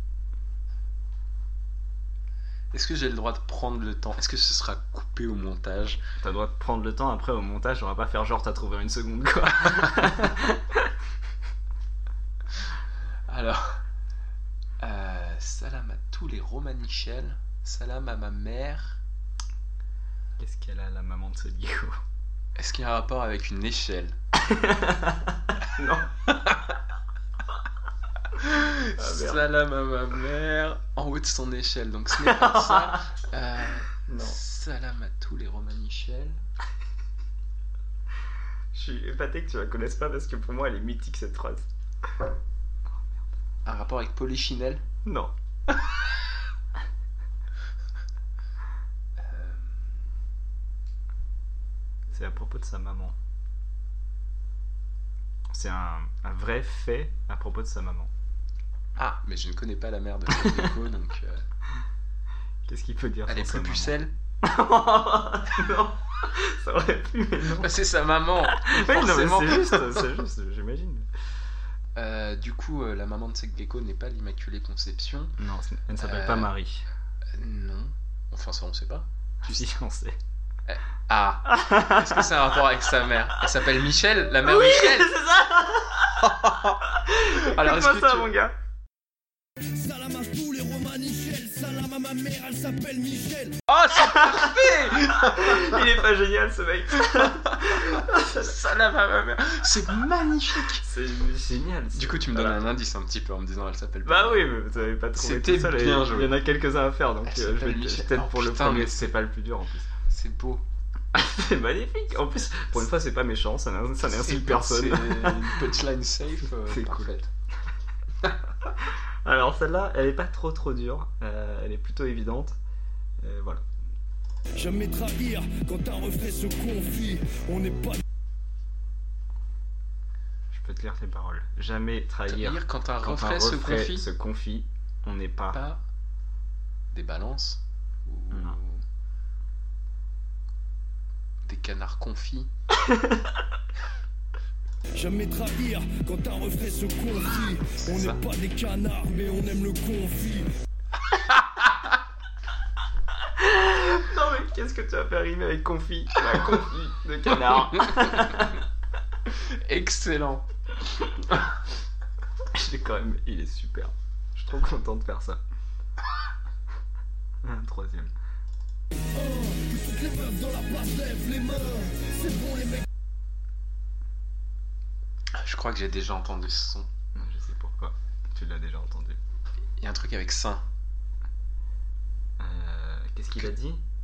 Est-ce que j'ai le droit de prendre le temps Est-ce que ce sera coupé au montage T'as le droit de prendre le temps après au montage, on va pas faire genre t'as trouvé une seconde quoi. Alors, euh, salam à tous les Romanichels. Salam à ma mère. Qu'est-ce qu'elle a la maman de ce Diego Est-ce qu'il y a un rapport avec une échelle Non. merde. Salam à ma mère. En haut de son échelle, donc ce n'est pas ça. Euh, Salam à tous les Romanichels. Je suis épaté que tu la connaisses pas parce que pour moi elle est mythique cette phrase. Un rapport avec Polichinelle Non. Euh, C'est à propos de sa maman. C'est un, un vrai fait à propos de sa maman. Ah, mais je ne connais pas la mère de Coco, donc. euh, Qu'est-ce qu'il peut dire Elle est sur plus sa pucelle maman Non Ça aurait pu, mais non. Bah, C'est sa maman Oui, non, mais forcément. c'est juste, c'est juste, j'imagine. Euh, Du coup, euh, la maman de cette gecko n'est pas l'Immaculée Conception. Non, elle ne s'appelle Euh, pas Marie. Euh, non. Enfin, ça, on sait pas. tu Si, on sait. Ah Est-ce que c'est un rapport avec sa mère Elle s'appelle Michel Bah La mère Michel c'est ça Alors, est-ce que tu- gars Salam à tous les Romanichels, salam à ma mère, elle s'appelle Michel. Oh, c'est parfait Il est pas génial ce mec Salam à ma mère C'est magnifique C'est génial Du coup, tu me donnes Voilà. un indice un petit peu en me disant elle s'appelle pas. Bah oui, mais vous avez pas trouvé C'était tout seul et bien il joué. y en a quelques-uns à faire donc Elle euh, je vais s'appelle Michel. peut-être Oh, pour le putain, premier, mais- c'est pas le plus dur en plus. C'est beau. c'est magnifique En plus, pour une fois, c'est pas méchant, ça n'in- ça C'est- n'insulte personne. C'est une punchline safe. euh, C'est parfaite. Alors celle-là, elle est pas trop trop dure, euh, elle est plutôt évidente. Euh, voilà. Jamais trahir quand un reflet se confie, on n'est pas Je peux te lire tes paroles. Jamais trahir. Trahir quand un Quand reflet, un se reflet confie. se confie, on n'est pas. Pas des balances ou Non. des canards confits. Jamais trahir quand un reflet se confie, on ça. n'est pas des canards mais on aime le confit. Non mais qu'est-ce que tu vas faire rimer avec confit La confit de canard. Excellent. Je l'ai quand même, il est super. Je suis trop content de faire ça. Un troisième. Hein, que toutes les meufs dans la place lèvent les mains, c'est bon les mecs. Je crois que j'ai déjà entendu ce son. Je sais pourquoi. Tu l'as déjà entendu. Il y a un truc avec sain. Euh, Qu'est-ce qu'il a dit